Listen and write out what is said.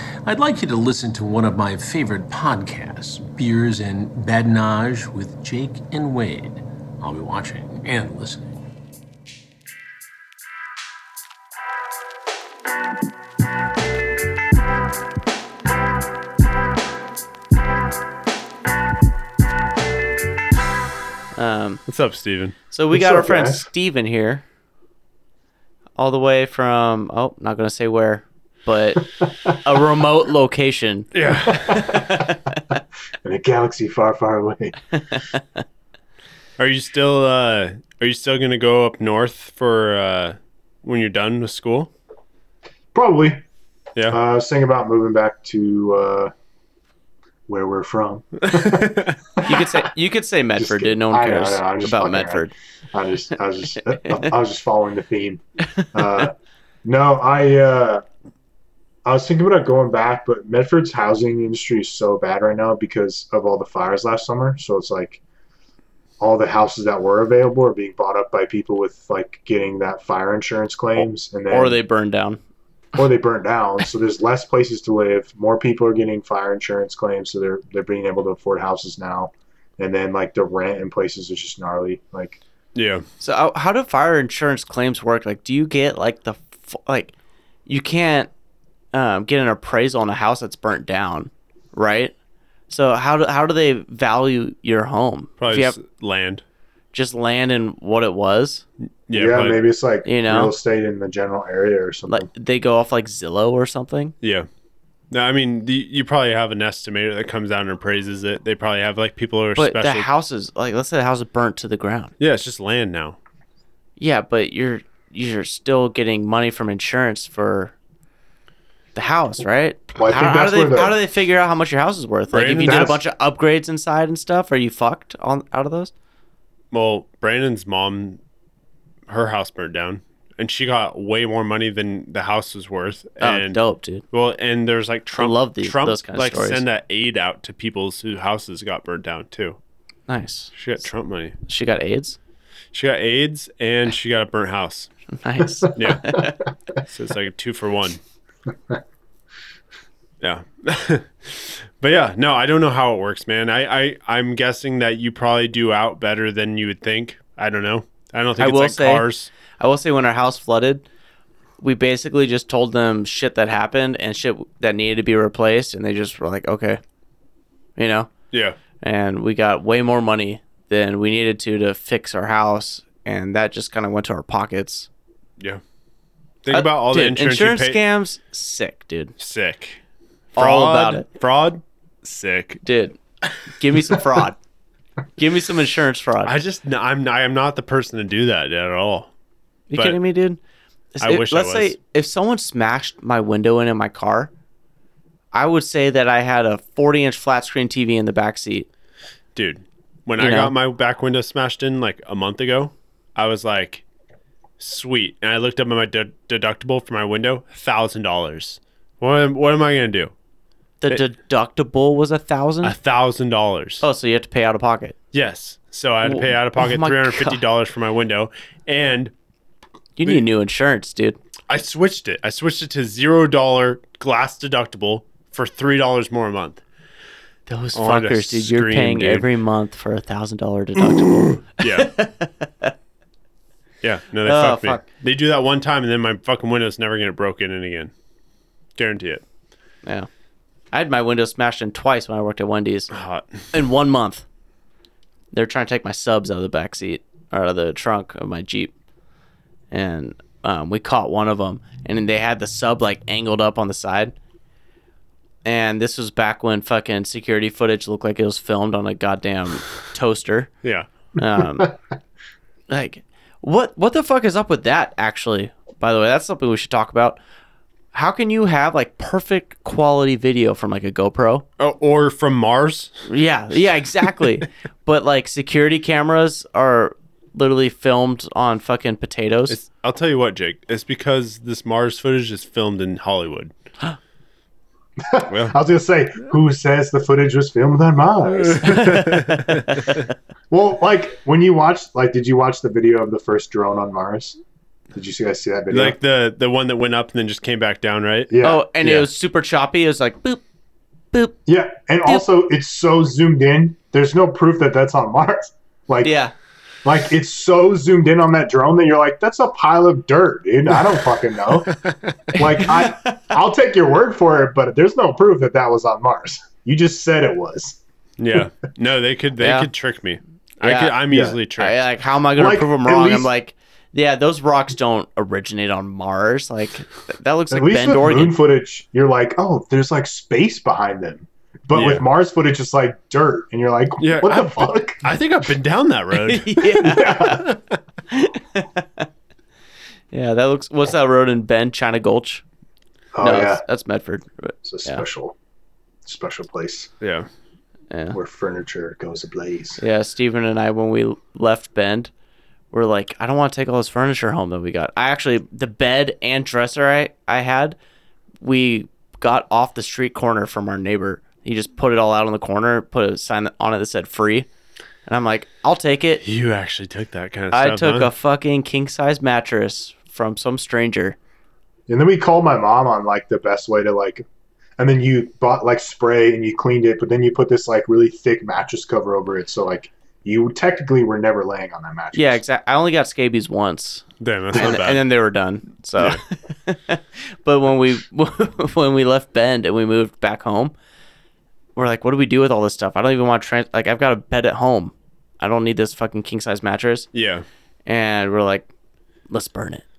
I'd like you to listen to one of my favorite podcasts, Beers and Badinage with Jake and Wade. I'll be watching and listening. Um, What's up, Steven? so we What's got our up, friend guys? Steven here, all the way from oh, not gonna say where, but a remote location. Yeah. in a galaxy far, far away. Are you still uh are you still gonna go up north for uh when you're done with school? Probably. Uh, Yeah. I was thinking about moving back to uh, where we're from. You could say you could say Medford, dude. No one I know, cares I know, I'm just about fucking Medford. I just, I was just, I was just following the theme. Uh, no, I, uh, I was thinking about going back, but Medford's housing industry is so bad right now because of all the fires last summer. So it's like all the houses that were available are being bought up by people with like getting that fire insurance claims, and then Or they burn down. or they burn down. So there's less places to live. More people are getting fire insurance claims, so they're they're being able to afford houses now. And then like the rent in places is just gnarly. Like Yeah. So how, how do fire insurance claims work? Like, do you get like the f- like you can't um, get an appraisal on a house that's burnt down, right? So how do how do they value your home? if Probably you just have land. just land and what it was, Yeah, yeah, probably- maybe it's like You know? real estate in the general area or something. like they go off like Zillow or something. yeah. No, I mean the, you probably have an estimator that comes down and appraises it. They probably have like people who are But special. the house is like let's say the house is burnt to the ground. yeah, it's just land now. Yeah, but you're you're still getting money from insurance for the house, right? Well, I how, think how that's do they where the- how do they figure out how much your house is worth? Like if Brandon, you did a that's- bunch of upgrades inside and stuff, are you fucked on out of those? Well, Brandon's mom, her house burnt down, and she got way more money than the house was worth. Oh, and dope, dude. well, and there's like Trump. love these- Trump those kinda like stories. send that aid out to people whose houses got burnt down too. Nice. She got Trump money. She got AIDS. She got AIDS and she got a burnt house. Nice. Yeah. so it's like a two for one. Yeah. but yeah, no, I don't know how it works, man. I, I, I'm guessing that you probably do out better than you would think. I don't know. I don't think I it's will like say- cars. I will say when our house flooded, we basically just told them shit that happened and shit that needed to be replaced, and they just were like, okay, you know. Yeah. and we got way more money than we needed to to fix our house and that just kind of went to our pockets Yeah. Think about all the Uh, Dude, insurance, you pay. scams sick dude Sick. Fraud, All about it. Fraud. Sick. dude give me some fraud give me some insurance fraud I just, no, I'm, I am not the person to do that at all. you but- kidding me dude I If- wish I let's was. say if someone smashed my window in in my car i would say that i had a 40 inch flat screen tv in the back seat dude when You i know? got my back window smashed in like a month ago i was like sweet and i looked up at my de- deductible for my window thousand dollars what am, what am i gonna do the deductible was a thousand a thousand dollars oh so you have to pay out of pocket yes so i had to Wh- pay out of pocket oh my $350 for my window and you need new insurance dude i switched it i switched it to zero dollar glass deductible for three dollars more a month Those wanted to fuckers, dude. You're scream, paying dude. every month for a thousand dollar deductible. yeah yeah no they Oh, fucked fuck. me they do that one time and then my fucking window's never gonna broken in again guarantee it yeah. I had my window smashed in twice when I worked at Wendy's hot in one month. They're trying to take my subs out of the back seat or out of the trunk of my Jeep. And um, we caught one of them and then they had the sub like angled up on the side. And this was back when fucking security footage looked like it was filmed on a goddamn toaster. Yeah. Um, like, what what the fuck is up with that? Actually, by the way, that's something we should talk about. How can you have like perfect quality video from like a GoPro? Oh, or from Mars. Yeah, yeah, exactly. but like security cameras are literally filmed on fucking potatoes. It's, I'll tell you what, Jake. It's because this Mars footage is filmed in Hollywood. Well. I was gonna say, who says the footage was filmed on Mars? well, like when you watched, like, did you watch the video of the first drone on Mars? Did you guys see that video? Like the the one that went up and then just came back down, right? yeah, Oh, and Yeah. it was super choppy. It was like boop, boop. yeah, and also it's so zoomed in. There's no proof that that's on Mars. Like, Yeah. like it's so zoomed in on that drone that you're like, that's a pile of dirt, dude. I don't fucking know. like, I, I'll take your word for it, but there's no proof that that was on Mars. You just said it was. Yeah. No, they could they Yeah. could trick me. I Yeah. could I'm Yeah. easily I- tricked. like, how am I going Like, to prove them at wrong? I'm least- like, yeah, those rocks don't originate on Mars. Like, th- that looks At like least Bend, with Oregon. moon footage, you're like, oh, there's like space behind them. But Yeah. with Mars footage, it's like dirt, and you're like, Yeah, what the I've- fuck? I think I've been down that road. uh, yeah. yeah, that looks. What's that road in Bend, China Gulch? Oh no, yeah, that's, that's Medford. it's a yeah. special, special place yeah. Yeah. where furniture goes ablaze. Yeah, Steven and I, when we left Bend, we're like, I don't want to take all this furniture home that we got. I actually, the bed and dresser I, I had, we got off the street corner from our neighbor. He just put it all out on the corner, put a sign on it that said free. And I'm like, I'll take it. You actually took that kind of I stuff. took huh? a fucking king size mattress from some stranger. And then we called my mom on like the best way to like, and then you bought like spray and you cleaned it, but then you put this like really thick mattress cover over it, so like you technically were never laying on that mattress. Yeah, exactly. I only got scabies once. Damn, that's and, not bad. and then they were done. So, but when we when we left Bend and we moved back home, we're like, what do we do with all this stuff? I don't even want to trans. Like, I've got a bed at home. I don't need this fucking king size mattress. yeah. And we're like, let's burn it.